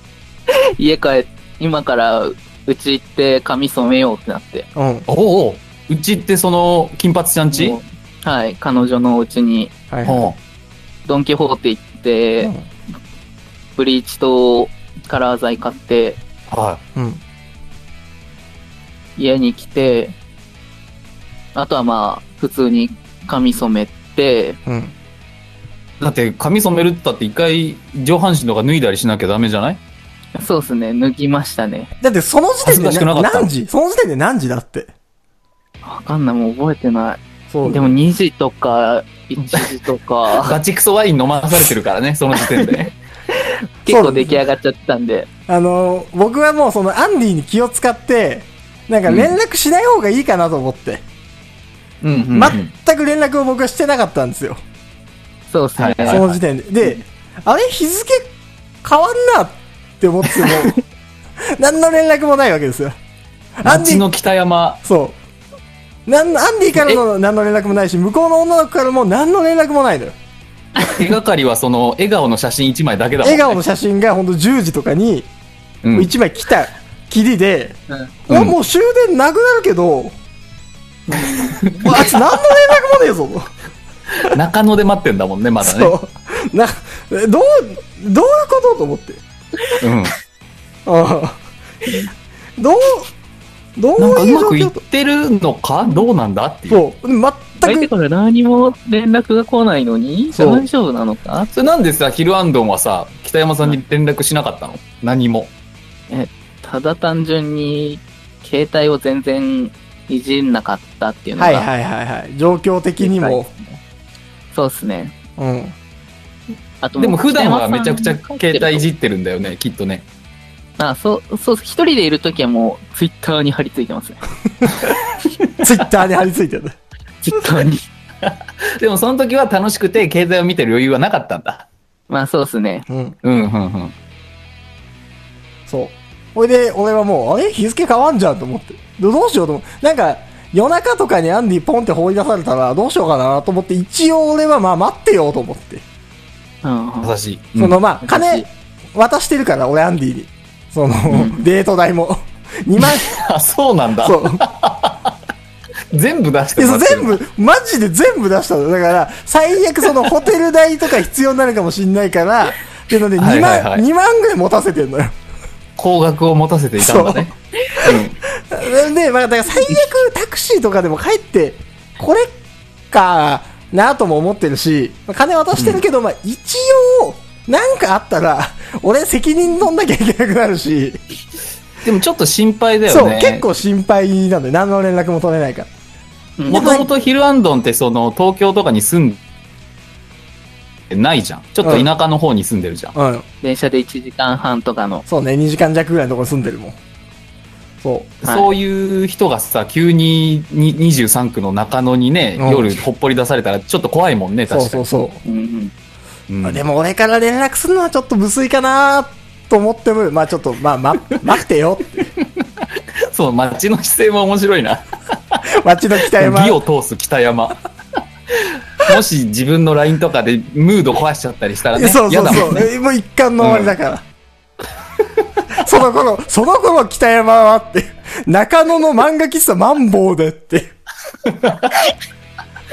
家帰っ今からうち行って髪染めようってなって。うん。はいおうおう。うちってその、金髪ちゃんちもうはい、彼女のうちに、はい。ほドンキホーテ行って、うんブリーチとカラー剤買って、はうん。家に来て、あとはまあ、普通に髪染めて、うん。い。だって、髪染めるったって一回、上半身とか脱いだりしなきゃダメじゃないそうですね、脱ぎましたね。だってその時点恥ずでかしくなかなった何時その時点で何時だって。わかんない、もう覚えてない。そう。でも2時とか、1時 とか、ガチクソワイン飲まされてるからね、その時点で。結構出来上がっちゃったんで、あの、僕はもうそのアンディに気を使って、なんか連絡しない方がいいかなと思って。 うんうんうん全く連絡を僕はしてなかったんですよ。そうですね。はいその時点で。で、あれ日付変わんなって思っ ても、何の連絡もないわけですよ。アンデ夏ィ、の北山。そう。なんアンディからの何の連絡もないし、向こうの女の子からも何の連絡もないのよ。手がかりはその、笑顔の写真1枚だけだもん、笑ね。顔の写真がほんと10時とかに、うん1枚来たきりで、うんおうんもう終電なくなる けど、あいつ何の連絡もねえぞと。中野で待ってんだもんね、まだね。そう。な、えどう、どういうことと思って。うん。うん どう、どなんうかういうま状くい況っと。てるのかどうなんだっていう。そう。全相手く、から何も連絡が来ないのに、そう大丈夫なのかそれなんでさ、ヒルアンドンはさ、北山さんに連絡しなかったの何も。ただ単純に、携帯を全然いじんなかったっていうのが、はいはいはいはい。状況的にも。そうですね。うん。あとでも普段はめちゃくちゃ携帯いじじってるんだよね、きっとね。あ、そう、そう、一人でいるときはもう、ツイッターに貼り付いてますね。ツイッターに貼り付いてる。ツイッターに。でもその時は楽しくて、携帯を見てる余裕はなかったんだ。まあそうですね。 うん。うん、うん、うん。そう。ほいで、俺はもう、あれ日付変わんじゃんと思って。どどうしようと思って。なんか、夜中とかにアンディポンって放り出されたらどうしようかなと思って、一応俺はまあ待ってようと思って。うん。優しい。そのまあ、優しい金渡してるから、俺アンディに。その、んデート代も。2万、 あ、そうなん だ。そう。全部出してでもらそうってる全部、マジで全部出したの。だから、最悪そのホテル代とか必要になるかもしんないから、っていうので、2万、はいはいはい2万ぐらい持たせてんのよ。 高額を持たせていたんだね。で、まあ、だから最悪タクシーとかでも帰って、これかなとも思ってるし、まあ金渡してるけど、まあ、一応、なんかあったら、俺責任取んなきゃいけなくなるし、でもちょっと心配だよそう、ね。結構心配なんで、何の連絡も取れないから。うんもともとヒルアンドンってその東京とかに住んでないじゃん。ちょっと田舎の方に住んでるじゃん。うん。電車で1時間半とかの。そうね、2時間弱ぐらいのところに住んでるもん。そう。はいそういう人がさ、急にに23区の中野にね、うん夜ほっぽり出されたらちょっと怖いもんね、そう確かそに。うそう。うんうんでも俺から連絡するのはちょっと無粋かなと思っても、まあちょっと、ま あ、ま、待ってよって。そう、街の姿勢も面白いな。街の北山。美を通す北 山。もし自分の LINE とかでムード壊しちゃったりしたらね、そう嫌そうだそもんう。ね。もう一貫の終わりだから。その頃、その頃北山はって、中野の漫画喫茶マンボウでって、